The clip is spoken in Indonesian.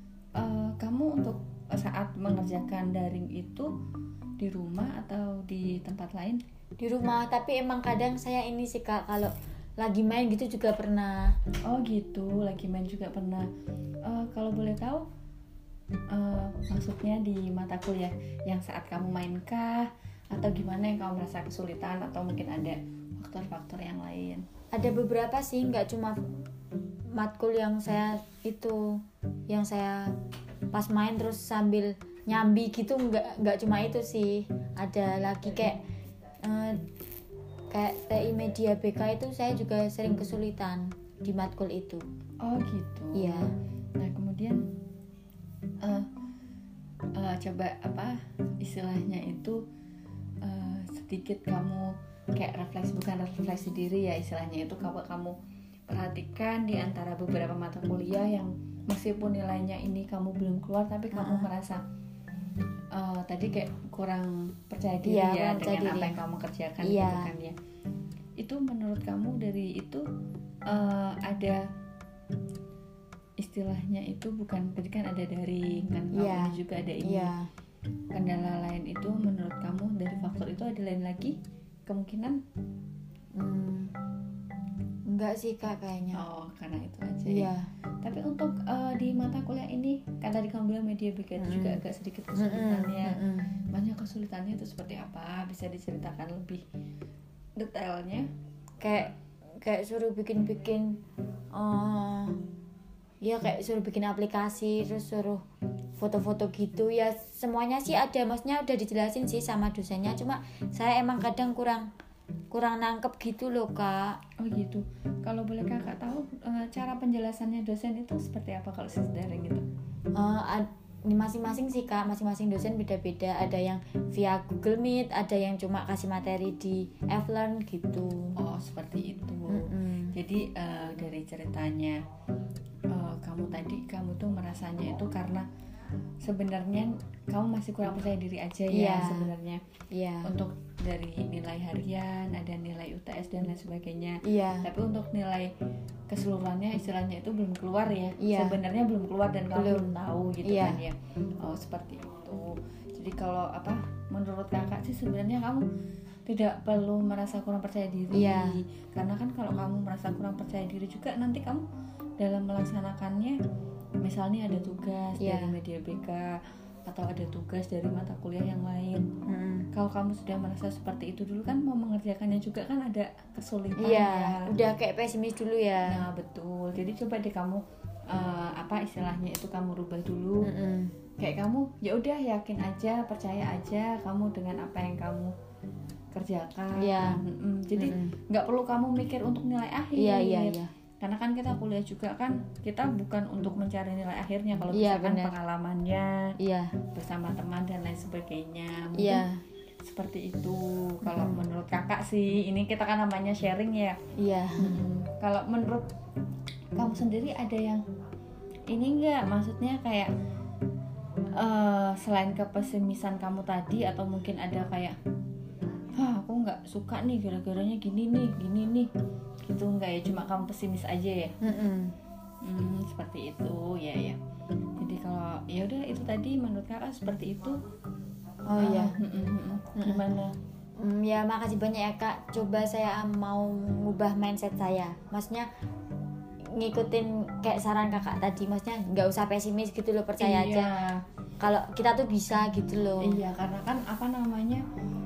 eh, kamu untuk saat mengerjakan daring itu di rumah atau di tempat lain? Di rumah tapi emang kadang saya ini sih kak kalau lagi main gitu juga pernah. Oh gitu, lagi main juga pernah. Eh, kalau boleh tahu, eh, maksudnya di mata kuliah yang saat kamu mainkah atau gimana yang kamu merasa kesulitan atau mungkin ada faktor-faktor yang lain? ada beberapa sih nggak cuma matkul yang saya itu yang saya pas main terus sambil nyambi gitu nggak nggak cuma itu sih ada lagi kayak eh, kayak TI Media BK itu saya juga sering kesulitan di matkul itu Oh gitu. iya Nah kemudian eh, eh, coba apa istilahnya itu eh, sedikit kamu kayak refleksi bukan refleksi diri ya istilahnya itu kalau kamu perhatikan di antara beberapa mata kuliah yang meskipun nilainya ini kamu belum keluar tapi kamu Mm-mm. merasa eh, tadi kayak kurang percaya diri Iya, ya kurang percaya dengan apa diri. yang kamu kerjakan Iya. gitu kan ya itu menurut kamu dari itu eh, ada istilahnya itu bukan tadi kan ada daring kan kamu Iya. ini juga ada ini Iya. kendala lain itu menurut kamu dari faktor itu ada lain lagi kemungkinan Hmm. Enggak sih kak kayaknya. oh karena itu aja ya Iya. tapi untuk eh, di mata kuliah ini kan tadi kamu bilang media big itu Mm. juga agak sedikit Mm-mm, kesulitannya mm-mm. banyak kesulitannya itu seperti apa bisa diceritakan lebih detailnya Kayak kayak suruh bikin-bikin eh ya kayak suruh bikin aplikasi terus suruh foto-foto gitu ya semuanya sih ada maksudnya udah dijelasin sih sama dosennya cuma saya emang kadang kurang kurang nangkep gitu loh kak oh gitu kalau boleh kakak tahu eh, cara penjelasannya dosen itu seperti apa kalau sesedara gitu Eh, ad- ini masing-masing sih kak, masing-masing dosen beda-beda. Ada yang via Google Meet, ada yang cuma kasih materi di Evlearn gitu. oh seperti itu Mm-mm. Jadi eh, dari ceritanya eh, kamu tadi kamu tuh merasanya itu karena sebenarnya kamu masih kurang percaya diri aja ya Iya. sebenarnya Iya, untuk dari nilai harian ada nilai UTS dan lain sebagainya. iya, Tapi untuk nilai keseluruhannya istilahnya itu belum keluar ya. Iya. Sebenarnya belum keluar dan kamu Belum. belum, tahu gitu Iya. kan ya. Oh seperti itu. Jadi kalau apa menurut kakak sih sebenarnya kamu tidak perlu merasa kurang percaya diri. Iya. Karena kan kalau kamu merasa kurang percaya diri juga nanti kamu dalam melaksanakannya misalnya ada tugas Iya. dari media BK atau ada tugas dari mata kuliah yang lain. Mm-mm. Kalau kamu sudah merasa seperti itu dulu kan mau mengerjakannya juga kan ada kesulitan iya. ya. Udah kayak pesimis dulu ya. Nah betul. Jadi coba deh kamu eh, apa istilahnya itu kamu rubah dulu. Mm-mm. Kayak kamu ya udah yakin aja, percaya aja kamu dengan apa yang kamu kerjakan. Iya. Mm-mm. Jadi Mm-mm. nggak perlu kamu mikir untuk nilai akhir. iya, iya, iya, Karena kan kita kuliah juga kan kita bukan untuk mencari nilai akhirnya kalau Iya, misalkan benar. pengalamannya iya, bersama teman dan lain sebagainya. Mungkin iya, Seperti itu. Kalau menurut kakak sih ini kita kan namanya sharing ya. iya. Kalau menurut kamu sendiri ada yang ini enggak maksudnya kayak eh, selain kepesimisan kamu tadi atau mungkin ada kayak Hah, aku nggak suka nih gara-garanya gini nih, gini nih. Gitu enggak ya cuma kamu pesimis aja ya. Mm-mm. Hmm, seperti itu ya ya. Jadi kalau ya udah itu tadi menurut Kakak seperti itu. Oh iya. Ah, mm, mm, mm, mm. Gimana? Mm, ya makasih banyak ya kak. Coba saya mau ngubah mindset saya. Maksudnya ngikutin kayak saran kakak tadi. Maksudnya nggak usah pesimis gitu loh percaya aja. Iya. Kalau kita tuh bisa gitu loh. Iya karena kan apa namanya